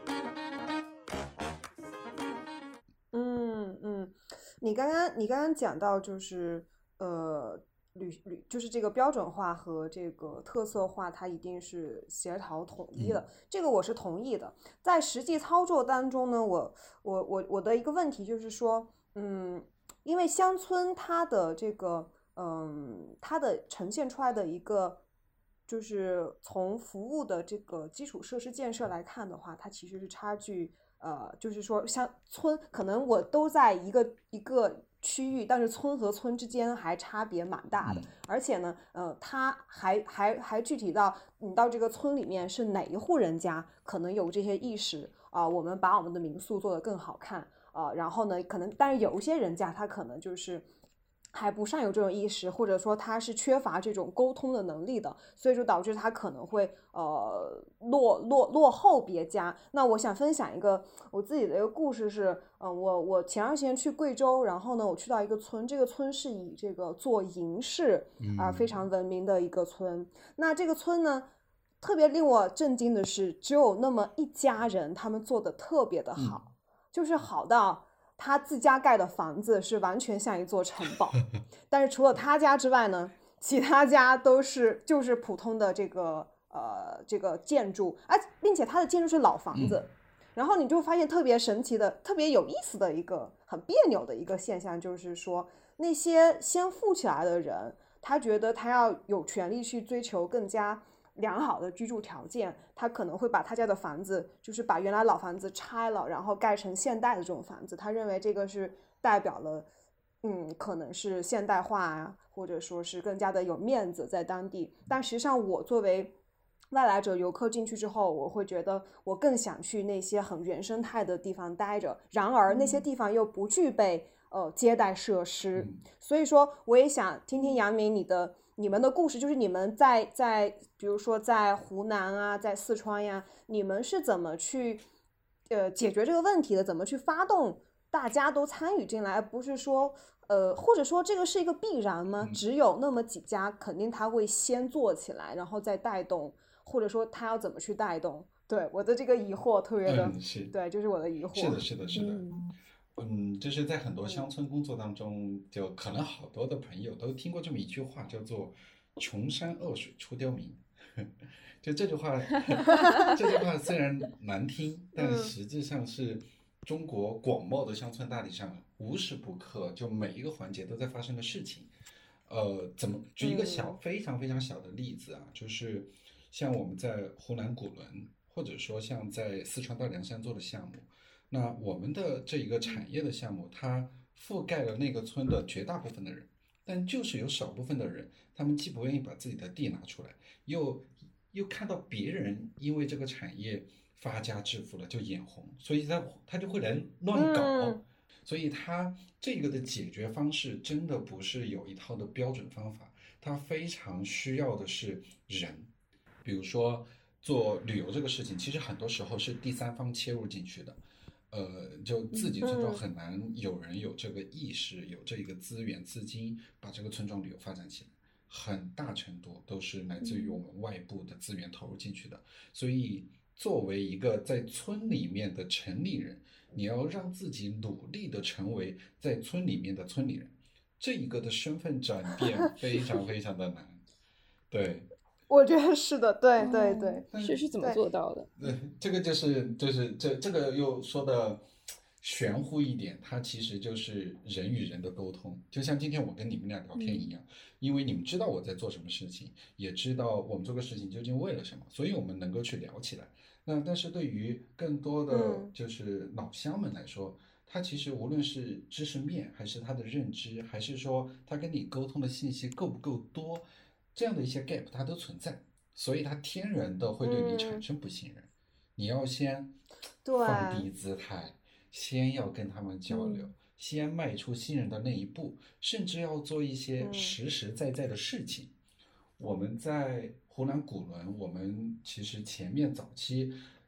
嗯嗯，你刚刚你刚刚讲到就是呃旅旅就是这个标准化和这个特色化，它一定是协调统一的，这个我是同意的。在实际操作当中呢，我我我我的一个问题就是说，嗯，因为乡村它的这个嗯它的呈现出来的一个。就是从服务的这个基础设施建设来看的话，它其实是差距呃，就是说乡村，可能我都在一个一个区域，但是村和村之间还差别蛮大的。嗯而且呢，呃，它还还还具体到你到这个村里面是哪一户人家，可能有这些意识啊、我们把我们的民宿做得更好看啊、然后呢，可能但是有一些人家他可能就是。还不善有这种意识，或者说他是缺乏这种沟通的能力的，所以就导致他可能会呃落落落后别家。那我想分享一个我自己的一个故事是，嗯、我我前段时间去贵州，然后呢，我去到一个村，这个村是以这个做银饰啊、非常闻名的一个村。那这个村呢，特别令我震惊的是，只有那么一家人，他们做的特别的好，就是好到。他自家盖的房子是完全像一座城堡，但是除了他家之外呢，其他家都是就是普通的这个呃这个建筑，而并且他的建筑是老房子，然后你就发现特别神奇的、特别有意思的一个很别扭的一个现象，就是说那些先富起来的人，他觉得他要有权利去追求更加良好的居住条件，他可能会把他家的房子，就是把原来老房子拆了，然后盖成现代的这种房子。他认为这个是代表了，嗯，可能是现代化啊，或者说是更加的有面子在当地。但实际上，我作为外来者游客进去之后，我会觉得我更想去那些很原生态的地方待着。然而，那些地方又不具备呃接待设施，嗯所以说我也想听听杨明你的你们的故事，就是你们在在比如说在湖南啊，在四川呀，你们是怎么去呃解决这个问题的？怎么去发动大家都参与进来，而不是说呃或者说这个是一个必然吗？嗯只有那么几家，肯定他会先做起来，然后再带动，或者说他要怎么去带动？对我的这个疑惑特别的，嗯，是，对，就是我的疑惑。是的，是的，是的。嗯嗯，就是在很多乡村工作当中，就可能好多的朋友都听过这么一句话，叫做“穷山恶水出刁民”。就这句话，这句话虽然难听，但嗯实际上是中国广袤的乡村大地上无时不刻就每一个环节都在发生的事情。呃，怎么举一个小、嗯非常非常小的例子啊？就是像我们在湖南古伦，或者说像在四川大凉山做的项目，那我们的这一个产业的项目，它覆盖了那个村的绝大部分的人，但就是有少部分的人，他们既不愿意把自己的地拿出来，又又看到别人因为这个产业发家致富了就眼红，所以他他就会来乱搞。嗯所以它这个的解决方式真的不是有一套的标准方法，它非常需要的是人。比如说做旅游这个事情，其实很多时候是第三方切入进去的，呃，就自己村庄嗯很难有人有这个意识，有这一个资源资金把这个村庄旅游发展起来。很大程度都是来自于我们外部的资源投入进去的，所以作为一个在村里面的城里人，你要让自己努力的成为在村里面的村里人，这一个的身份转变 非常非常的难。对，我觉得是的，对对对，但是是怎么做到的？对，这个就是就是这这个又说的玄乎一点，它其实就是人与人的沟通，就像今天我跟你们俩聊天一样，因为你们知道我在做什么事情，也知道我们做个事情究竟为了什么，所以我们能够去聊起来。那但是对于更多的嗯就是老乡们来说，他其实无论是知识面，还是他的认知，还是说他跟你沟通的信息够不够多，这样的一些 gap 它都存在，所以它天然的会对你产嗯生不信任。你要先放低姿态，先要跟他们交流，嗯先迈出信任的那一步，甚至要做一些嗯实实在在的事情。我们在湖南古伦，我们其实前面早期